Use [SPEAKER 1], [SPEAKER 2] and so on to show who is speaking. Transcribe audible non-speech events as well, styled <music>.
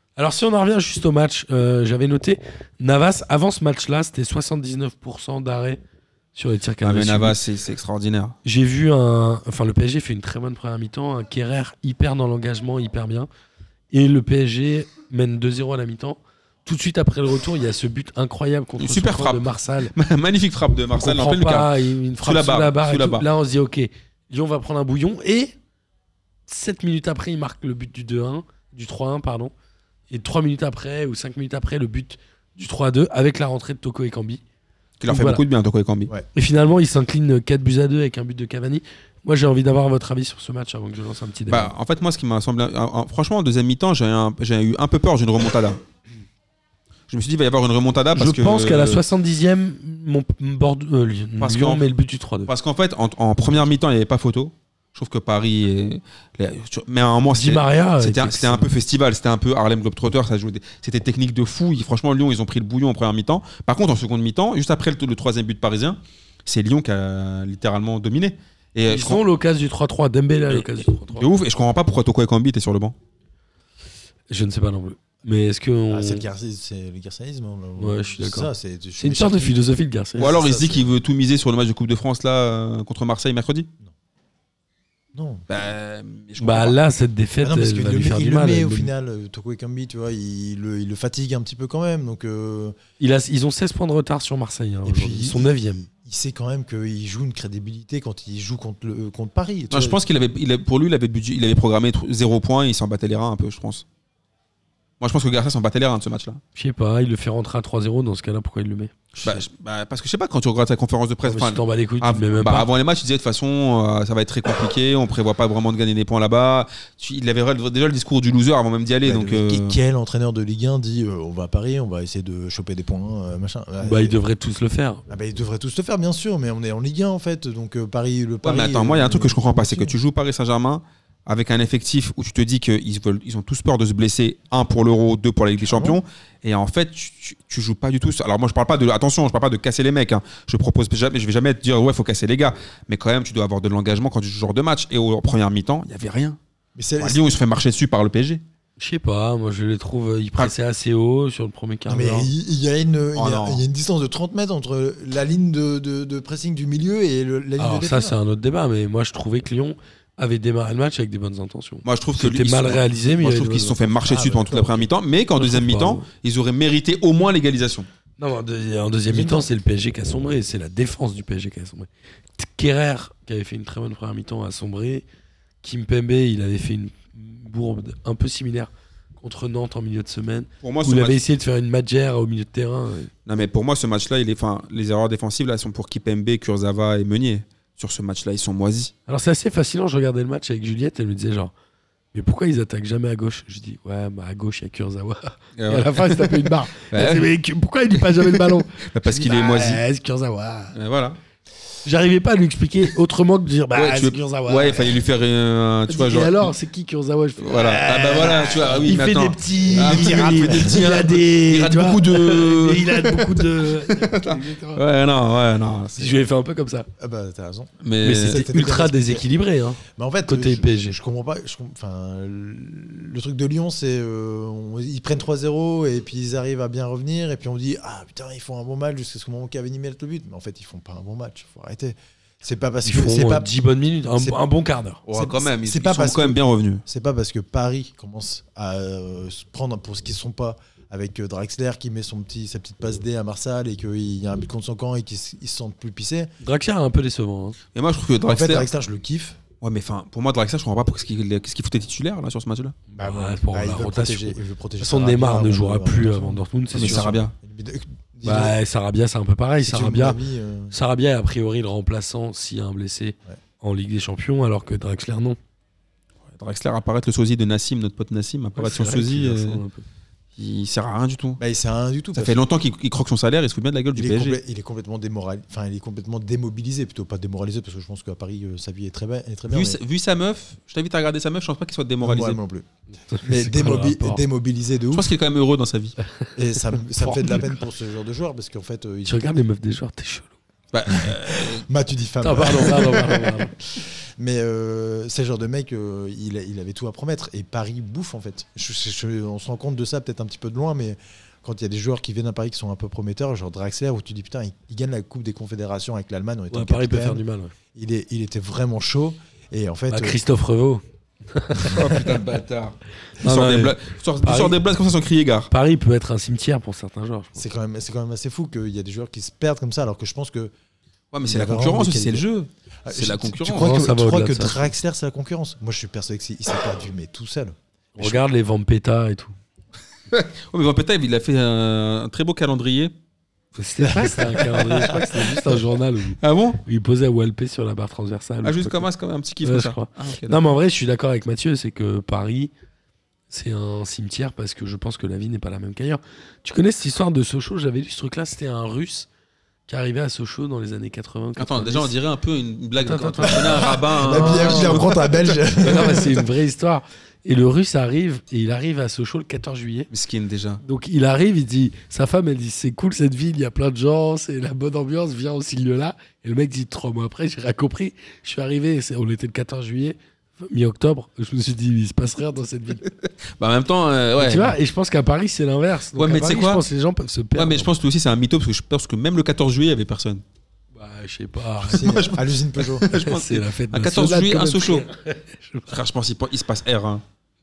[SPEAKER 1] Alors, si on en revient juste au match, euh, j'avais noté Navas, avant ce match-là, c'était 79% d'arrêt sur les tirs
[SPEAKER 2] Ah,
[SPEAKER 1] cadrés.
[SPEAKER 2] mais
[SPEAKER 1] subis.
[SPEAKER 2] Navas c'est c'est extraordinaire. <laughs>
[SPEAKER 1] J'ai vu un. Enfin, le PSG fait une très bonne première mi-temps. Un Kerrer hyper dans l'engagement, hyper bien. Et le PSG mène 2-0 à la mi-temps. Tout de suite après le retour, il y a ce but incroyable contre
[SPEAKER 2] Une super
[SPEAKER 1] son camp
[SPEAKER 2] frappe.
[SPEAKER 1] de Marsal.
[SPEAKER 2] Magnifique frappe de
[SPEAKER 1] On
[SPEAKER 2] Marcel en
[SPEAKER 1] comprend
[SPEAKER 2] plein Lucas.
[SPEAKER 1] pas, une une frappe
[SPEAKER 2] la
[SPEAKER 1] sous
[SPEAKER 2] barre,
[SPEAKER 1] la barre.
[SPEAKER 2] sous
[SPEAKER 1] et
[SPEAKER 2] la
[SPEAKER 1] tout.
[SPEAKER 2] barre.
[SPEAKER 1] Là, on se dit OK, Lyon va prendre un bouillon. Et 7 minutes après, il marque le but du 2-1, du 3-1, pardon. Et 3 minutes après, ou 5 minutes après, le but du 3-2 avec la rentrée de Toko et Kambi.
[SPEAKER 2] Qui leur
[SPEAKER 1] Donc
[SPEAKER 2] fait
[SPEAKER 1] voilà.
[SPEAKER 2] beaucoup de bien, Toko Ekambi.
[SPEAKER 1] Et finalement, il s'incline 4 buts à 2 avec un but de Cavani. Moi, j'ai envie d'avoir votre avis sur ce match avant que je lance un petit débat.
[SPEAKER 2] Bah, en fait, moi, ce qui m'a semblé. en- en- Franchement, en deuxième mi-temps, j'ai un- j'ai eu un peu peur d'une remontada. Je me suis dit, il va y avoir une remontada Bah, parce
[SPEAKER 1] je
[SPEAKER 2] que. euh,
[SPEAKER 1] pense qu'à la 70e, mon Bordeaux, euh, Lyon,
[SPEAKER 2] Parce
[SPEAKER 1] Lyon
[SPEAKER 2] qu'en-
[SPEAKER 1] met le but du 3-2.
[SPEAKER 2] Parce qu'en fait, en, en première mi-temps, il n'y avait pas photo. Je trouve que Paris. est- les- sur- Mais à un moment,
[SPEAKER 1] Di
[SPEAKER 2] c'était
[SPEAKER 1] Maria, euh,
[SPEAKER 2] c'était un,
[SPEAKER 1] était
[SPEAKER 2] c'était un peu festival, c'était un peu Harlem Globetrotter, ça jouait des- c'était technique de fou. Ils- franchement, Lyon, ils ont pris le bouillon en première mi-temps. Par contre, en seconde mi-temps, juste après le, le troisième but parisien, c'est Lyon qui a littéralement dominé. Et
[SPEAKER 1] Ils
[SPEAKER 2] je comprends-
[SPEAKER 1] ont l'occasion du 3-3. Dembélé a
[SPEAKER 2] Mais-
[SPEAKER 1] l'occasion du 3-3.
[SPEAKER 2] de ouf. Et je comprends pas pourquoi Toko Ekambi était sur le banc.
[SPEAKER 1] Je ne sais pas non plus. Mais est-ce que on-
[SPEAKER 3] Ah, c'est le,
[SPEAKER 1] c'est
[SPEAKER 3] gar- c'est le garçanisme. hein, là.
[SPEAKER 1] Ouais, je suis
[SPEAKER 3] C'est
[SPEAKER 1] d'accord.
[SPEAKER 3] ça, C'est je suis
[SPEAKER 1] une sorte de
[SPEAKER 3] méchant.
[SPEAKER 1] philosophie de Garcia
[SPEAKER 2] Ou alors
[SPEAKER 3] c'est
[SPEAKER 2] il
[SPEAKER 3] ça,
[SPEAKER 2] se dit
[SPEAKER 3] c'est-
[SPEAKER 2] qu'il veut tout miser sur le match de Coupe de France là euh, contre Marseille mercredi.
[SPEAKER 3] Non.
[SPEAKER 2] Bah, je comprends
[SPEAKER 1] Bah
[SPEAKER 2] pas.
[SPEAKER 1] là, cette défaite,
[SPEAKER 3] Ah non, parce
[SPEAKER 1] elle
[SPEAKER 3] qu'il
[SPEAKER 1] va
[SPEAKER 3] le,
[SPEAKER 1] lui
[SPEAKER 3] met-
[SPEAKER 1] faire
[SPEAKER 3] il
[SPEAKER 1] du
[SPEAKER 3] le
[SPEAKER 1] mal.
[SPEAKER 3] met
[SPEAKER 1] elle
[SPEAKER 3] au
[SPEAKER 1] le-
[SPEAKER 3] final, euh, Toko Ekambi, tu vois, il le, il le fatigue un petit peu quand même. Donc, euh,
[SPEAKER 1] Il a- ils ont 16 points de retard sur Marseille. hein,
[SPEAKER 3] et puis,
[SPEAKER 1] aujourd'hui. ils sont 9e.
[SPEAKER 3] Il sait quand même qu'il joue une crédibilité quand il joue contre, le, contre Paris. tu
[SPEAKER 2] Non, je
[SPEAKER 3] vois.
[SPEAKER 2] pense qu'il avait, il a- pour lui, il avait, budget- il avait programmé tr- zéro point, et il s'en battait les reins un peu, je pense. Moi, je pense que Garcia s'en battait les reins de ce match-là.
[SPEAKER 1] Je sais pas, il le fait rentrer à 3-0. Dans ce cas-là, pourquoi il le met
[SPEAKER 2] Bah, je- bah, parce que je sais pas, quand tu regardes sa conférence de presse,
[SPEAKER 1] Si
[SPEAKER 2] enfin,
[SPEAKER 1] tu t'en bats les couilles, tu
[SPEAKER 2] Ah,
[SPEAKER 1] le mets même
[SPEAKER 2] bah,
[SPEAKER 1] pas.
[SPEAKER 2] Avant les matchs, il disait de toute façon, euh, ça va être très compliqué, on prévoit pas vraiment de gagner des points là-bas. Tu- Il avait re- déjà le discours du loser avant même d'y aller.
[SPEAKER 3] Bah,
[SPEAKER 2] donc,
[SPEAKER 3] le-
[SPEAKER 2] euh,
[SPEAKER 3] que- Quel entraîneur de Ligue 1 dit euh, on va à Paris, on va essayer de choper des points, euh, machin Ouais,
[SPEAKER 1] Bah, ils devraient tous le faire.
[SPEAKER 3] ah bah, ils devraient tous le faire, bien sûr, mais on est en Ligue 1 en fait. Donc, euh, Paris, le
[SPEAKER 2] ouais,
[SPEAKER 3] Paris. euh,
[SPEAKER 2] mais attends, moi, il y a un truc que je comprends pas, c'est que
[SPEAKER 3] tu
[SPEAKER 2] tu joues Paris Saint-Germain avec un effectif où tu te dis qu'ils veulent, ils ont tous peur de se blesser, un pour l'Euro, deux pour la Ligue des Champions, et en fait, tu, tu- tu joues pas du tout. ça. Alors moi, je parle pas de, attention, je parle pas de casser les mecs. hein. Je propose jamais, je vais jamais te dire ouais, faut casser les gars, mais quand même, tu dois avoir de l'engagement quand tu joues ce genre de match. Et au en première mi-temps, il y avait rien.
[SPEAKER 3] Mais c'est-
[SPEAKER 2] À Lyon, ils se fait marcher dessus par le PSG.
[SPEAKER 1] Je sais pas, moi je les trouve, euh, ils pressaient
[SPEAKER 2] Ah.
[SPEAKER 1] assez haut sur le premier
[SPEAKER 3] Non,
[SPEAKER 1] quart
[SPEAKER 3] mais
[SPEAKER 1] d'heure.
[SPEAKER 3] il il y, a une, il y a-
[SPEAKER 2] Oh, non.
[SPEAKER 3] il y a une distance de 30 mètres entre la ligne de, de- de pressing du milieu et le- la ligne
[SPEAKER 1] Alors
[SPEAKER 3] de
[SPEAKER 1] Ah, ça, c'est
[SPEAKER 3] défense.
[SPEAKER 1] un autre débat, mais moi je trouvais que Lyon avait démarré le match avec des bonnes intentions.
[SPEAKER 2] Moi, je trouve que
[SPEAKER 1] C'était
[SPEAKER 2] ils
[SPEAKER 1] mal
[SPEAKER 2] sont-
[SPEAKER 1] réalisé,
[SPEAKER 2] Moi,
[SPEAKER 1] mais il y
[SPEAKER 2] je
[SPEAKER 1] avait
[SPEAKER 2] trouve
[SPEAKER 1] des
[SPEAKER 2] qu'ils se sont
[SPEAKER 1] bonnes
[SPEAKER 2] fait marcher
[SPEAKER 3] Ah,
[SPEAKER 2] dessus
[SPEAKER 3] bah,
[SPEAKER 2] pendant toute la première mi-temps, mais qu'en
[SPEAKER 1] Moi, je
[SPEAKER 2] deuxième
[SPEAKER 1] trouve pas,
[SPEAKER 2] mi-temps,
[SPEAKER 1] moi.
[SPEAKER 2] ils auraient mérité au moins l'égalisation.
[SPEAKER 1] Non, mais en, deuxi- en deuxième mi-temps, c'est le PSG qui a sombré, c'est la défense du PSG qui a sombré. T- Kerrer, qui avait fait une très bonne première mi-temps, a sombré. Kim Pembe, il avait fait une bourde un peu similaire contre Nantes en milieu de semaine.
[SPEAKER 2] Pour moi,
[SPEAKER 1] Où
[SPEAKER 2] ce
[SPEAKER 1] il avait
[SPEAKER 2] match...
[SPEAKER 1] essayé de faire une magère au milieu de terrain.
[SPEAKER 2] non, mais pour moi, ce match-là, il est... enfin, les erreurs défensives là sont pour Kipembe, Kurzawa et Meunier. Sur ce match-là, ils sont moisis.
[SPEAKER 1] Alors c'est assez fascinant, je regardais le match avec Juliette, elle me disait genre, mais pourquoi ils attaquent jamais à gauche Je dis, ouais, bah à gauche, il y a Kurzawa.
[SPEAKER 2] Euh,
[SPEAKER 1] Et à la fin, il se tapait
[SPEAKER 2] <laughs>
[SPEAKER 1] une barre.
[SPEAKER 2] Bah,
[SPEAKER 1] Elle disait, mais que- pourquoi il dit pas jamais le ballon
[SPEAKER 2] bah, parce
[SPEAKER 1] Je dis,
[SPEAKER 2] qu'il est
[SPEAKER 1] bah,
[SPEAKER 2] moisi.
[SPEAKER 1] c'est Kurzawa.
[SPEAKER 2] Euh, voilà.
[SPEAKER 1] J'arrivais pas à lui expliquer autrement que de dire, bah
[SPEAKER 2] Ouais, tu
[SPEAKER 1] c'est
[SPEAKER 2] veux-
[SPEAKER 1] Kurzawa.
[SPEAKER 2] Ouais, il fallait lui faire euh, un-
[SPEAKER 1] Elle
[SPEAKER 2] tu
[SPEAKER 1] dit,
[SPEAKER 2] vois,
[SPEAKER 1] et
[SPEAKER 2] genre.
[SPEAKER 1] alors, c'est qui Kurzawa Je fais,
[SPEAKER 2] Voilà. Ah bah voilà, tu vois. ah oui,
[SPEAKER 1] il
[SPEAKER 2] mais
[SPEAKER 1] fait
[SPEAKER 2] attends.
[SPEAKER 1] des petits,
[SPEAKER 2] Ah, petit rap, des petits
[SPEAKER 1] il a
[SPEAKER 2] rap.
[SPEAKER 1] des,
[SPEAKER 2] Il rate
[SPEAKER 1] tu vois,
[SPEAKER 2] beaucoup
[SPEAKER 1] <laughs>
[SPEAKER 2] de-
[SPEAKER 1] il a
[SPEAKER 2] <laughs>
[SPEAKER 1] beaucoup de.
[SPEAKER 2] Ouais, non, ouais, non. c'est-
[SPEAKER 1] Je l'ai fait un peu comme ça,
[SPEAKER 3] Ah bah, t'as raison.
[SPEAKER 2] Mais,
[SPEAKER 1] mais
[SPEAKER 3] ça,
[SPEAKER 1] c'était
[SPEAKER 3] c'était
[SPEAKER 1] ultra
[SPEAKER 3] bien expliqué.
[SPEAKER 1] déséquilibré. Hein.
[SPEAKER 3] Mais en fait,
[SPEAKER 1] Côté
[SPEAKER 3] je,
[SPEAKER 1] PSG.
[SPEAKER 3] je comprends pas. je com- enfin, le truc de Lyon, c'est euh, on- ils prennent 3-0 et puis ils arrivent à bien revenir et puis on dit ah putain ils font un bon match jusqu'à ce moment où Cavani mette le but. Mais en fait, ils font pas un bon match. Faut arrêter. C'est pas parce
[SPEAKER 1] Ils
[SPEAKER 3] que c'est
[SPEAKER 1] font
[SPEAKER 3] pas
[SPEAKER 1] 10 bonnes minutes,
[SPEAKER 3] c'est-
[SPEAKER 1] un, un bon quart d'heure.
[SPEAKER 2] Ouais, quand même, ils,
[SPEAKER 3] c'est
[SPEAKER 2] ils
[SPEAKER 3] pas
[SPEAKER 2] sont
[SPEAKER 3] parce
[SPEAKER 2] quand même bien revenus.
[SPEAKER 3] c'est pas parce que Paris commence à euh, se prendre pour ce qu'ils sont pas avec euh, Draxler qui met son petit sa petite passe D à Marsal et qu'il y a un but contre son camp et qu'ils s- ils se sentent plus pissés.
[SPEAKER 1] Draxler est un peu décevant. hein.
[SPEAKER 2] Et moi, je trouve que
[SPEAKER 3] En fait,
[SPEAKER 2] Draxler.
[SPEAKER 3] Draxler, je le kiffe.
[SPEAKER 2] Ouais, mais enfin, pour moi, Draxler, je comprends pas pourquoi est-ce qu'il qu'est-ce qu'il foutait titulaire là sur ce match-là.
[SPEAKER 1] Bah,
[SPEAKER 3] bon,
[SPEAKER 1] ouais, pour
[SPEAKER 3] bah,
[SPEAKER 1] la
[SPEAKER 3] il veut
[SPEAKER 1] rotation.
[SPEAKER 3] protéger- il veut protéger
[SPEAKER 1] De toute façon,
[SPEAKER 3] Sarabia,
[SPEAKER 1] Neymar ne
[SPEAKER 3] avant
[SPEAKER 1] jouera
[SPEAKER 3] de- avant
[SPEAKER 1] plus
[SPEAKER 3] de-
[SPEAKER 1] avant Bah, Dortmund, c'est
[SPEAKER 2] Mais
[SPEAKER 1] sûr.
[SPEAKER 2] Sarabia.
[SPEAKER 3] Dis-le.
[SPEAKER 1] Ouais, Sarabia, c'est un peu pareil.
[SPEAKER 3] Si tu veux
[SPEAKER 1] Sarabia,
[SPEAKER 3] mon avis, euh,
[SPEAKER 1] Sarabia est a priori le remplaçant s'il y a un blessé
[SPEAKER 3] Ouais.
[SPEAKER 1] en Ligue des Champions, alors que Draxler, non.
[SPEAKER 2] Draxler apparaître le sosie de Nassim, notre pote Nassim, apparaître
[SPEAKER 1] C'est
[SPEAKER 2] son
[SPEAKER 1] vrai
[SPEAKER 2] sosie,
[SPEAKER 1] qu'il
[SPEAKER 2] euh,
[SPEAKER 1] ressemble un peu.
[SPEAKER 2] il sert à rien du tout.
[SPEAKER 3] bah, il sert à rien du tout.
[SPEAKER 2] Ça
[SPEAKER 3] parce
[SPEAKER 2] fait longtemps qu'il qu'il croque son salaire, il se fout bien de la gueule du
[SPEAKER 3] qu'il est
[SPEAKER 2] PSG.
[SPEAKER 3] complè- il est complètement démoralisé. Enfin, il est complètement démobilisé, plutôt pas démoralisé, parce que je pense qu'à Paris, euh, sa vie est très, bien, est très bien.
[SPEAKER 2] Vu,
[SPEAKER 3] mais-
[SPEAKER 2] sa- vu sa meuf, je t'invite à regarder sa meuf, je pense pas qu'il soit
[SPEAKER 3] Moi
[SPEAKER 2] démoralisé.
[SPEAKER 3] non plus.
[SPEAKER 1] C'est
[SPEAKER 3] Mais
[SPEAKER 1] quoi le
[SPEAKER 3] démobi-
[SPEAKER 1] rapport
[SPEAKER 3] démobilisé de
[SPEAKER 2] je
[SPEAKER 3] ouf.
[SPEAKER 2] pense qu'il est quand même heureux dans sa vie.
[SPEAKER 3] Et ça, me- ça me fait de la peine pour ce genre de joueur, parce qu'en fait, euh, il-
[SPEAKER 1] Tu regardes les meufs des joueurs, t'es chelou.
[SPEAKER 3] Bah, tu dis femme.
[SPEAKER 1] Ah, pardon, pardon, pardon, pardon.
[SPEAKER 3] Mais euh, c'est le genre de mec, euh, il, a- il avait tout à promettre. Et Paris bouffe, en fait. Je- je- je- on se rend compte de ça peut-être un petit peu de loin, mais quand il y a des joueurs qui viennent à Paris qui sont un peu prometteurs, genre Draxler, où tu dis putain, il, il gagne la Coupe des Confédérations avec l'Allemagne en étant
[SPEAKER 1] Ouais, Paris peut
[SPEAKER 3] capitaine.
[SPEAKER 1] faire du mal. ouais.
[SPEAKER 3] Il, est, il était vraiment chaud. Et en fait,
[SPEAKER 1] Bah,
[SPEAKER 3] euh,
[SPEAKER 1] Christophe Revaux.
[SPEAKER 2] oh putain de bâtard. Il
[SPEAKER 1] Non,
[SPEAKER 2] sort,
[SPEAKER 1] non,
[SPEAKER 2] des
[SPEAKER 1] mais-
[SPEAKER 2] blagues- il sort- il
[SPEAKER 1] Paris-
[SPEAKER 2] sort des blagues comme ça sans crier gare.
[SPEAKER 1] Paris peut être un cimetière pour certains joueurs. je pense.
[SPEAKER 3] c'est quand, même- c'est quand même assez fou qu'il y a des joueurs qui se perdent comme ça, alors que je pense que.
[SPEAKER 2] Ouais, mais
[SPEAKER 3] Il
[SPEAKER 2] c'est la
[SPEAKER 3] avait
[SPEAKER 2] concurrence
[SPEAKER 3] vraiment
[SPEAKER 2] aussi,
[SPEAKER 3] des
[SPEAKER 2] c'est le jeu.
[SPEAKER 3] Ah,
[SPEAKER 2] C'est la
[SPEAKER 3] tu-
[SPEAKER 2] concurrence.
[SPEAKER 3] Tu crois
[SPEAKER 1] Non,
[SPEAKER 3] que,
[SPEAKER 1] ça va
[SPEAKER 3] tu crois
[SPEAKER 1] au-delà
[SPEAKER 3] que
[SPEAKER 1] de ça.
[SPEAKER 3] Draxler, c'est la concurrence Moi, je suis persuadé qu'il s'est perdu, mais tout seul.
[SPEAKER 1] Regarde les Vampeta et tout.
[SPEAKER 2] Ouais, mais Van Peta, il a fait un, un très beau calendrier.
[SPEAKER 1] <laughs> C'était pas c'était un calendrier, je crois que c'était juste un journal où
[SPEAKER 2] Ah bon
[SPEAKER 1] où il posait à Walpé sur la barre transversale.
[SPEAKER 2] Ah,
[SPEAKER 1] ou
[SPEAKER 2] juste
[SPEAKER 1] quoi
[SPEAKER 2] comme un, c'est comme un petit kiff
[SPEAKER 1] Ouais,
[SPEAKER 2] comme
[SPEAKER 1] je
[SPEAKER 2] ça.
[SPEAKER 1] crois.
[SPEAKER 2] Ah, ok,
[SPEAKER 1] Non, mais en vrai, je suis d'accord avec Mathieu, c'est que Paris, c'est un cimetière parce que je pense que la vie n'est pas la même qu'ailleurs. Tu connais cette histoire de Sochaux J'avais lu ce truc-là, c'était un russe qui arrivait à Sochaux dans les années 80.
[SPEAKER 2] Attends,
[SPEAKER 1] 90.
[SPEAKER 2] déjà, on dirait un peu une blague.
[SPEAKER 1] Attends,
[SPEAKER 2] Quand
[SPEAKER 1] attends,
[SPEAKER 2] on connaît un
[SPEAKER 1] Ah,
[SPEAKER 2] rabbin.
[SPEAKER 3] La
[SPEAKER 2] hein.
[SPEAKER 3] bière, je la reprends à Belge.
[SPEAKER 1] <laughs> Mais non,
[SPEAKER 2] <laughs>
[SPEAKER 1] mais c'est une vraie histoire. Et le russe arrive, et il arrive à Sochaux le 14 juillet.
[SPEAKER 2] Miskin, déjà.
[SPEAKER 1] Donc il arrive, il dit, sa femme, elle dit, c'est cool cette ville, il y a plein de gens, c'est la bonne ambiance, viens aussi lieu-là. Et le mec dit, trois mois après, j'ai rien compris, je suis arrivé, c'est- on était le 14 juillet, mi-octobre, je me suis dit, il se passe rien dans cette ville.
[SPEAKER 2] Bah, en même temps, euh, ouais.
[SPEAKER 1] Tu vois, et je pense qu'à Paris, c'est l'inverse. Donc,
[SPEAKER 2] Ouais,
[SPEAKER 1] à
[SPEAKER 2] mais tu sais
[SPEAKER 1] Paris,
[SPEAKER 2] quoi
[SPEAKER 1] Je pense que les gens peuvent se perdre.
[SPEAKER 2] Ouais, mais je pense que lui aussi, c'est un mytho parce que je pense que même le 14 juillet, il n'y avait personne.
[SPEAKER 1] Bah, je
[SPEAKER 2] <laughs>
[SPEAKER 1] sais pas.
[SPEAKER 3] Si, à l'usine Peugeot.
[SPEAKER 2] je pense
[SPEAKER 1] c'est la fête
[SPEAKER 2] À 14
[SPEAKER 1] nationale,
[SPEAKER 2] juillet,
[SPEAKER 1] quand
[SPEAKER 2] un
[SPEAKER 1] même.
[SPEAKER 2] Sochaux. Frère, je pense qu'il il se passe R. hein.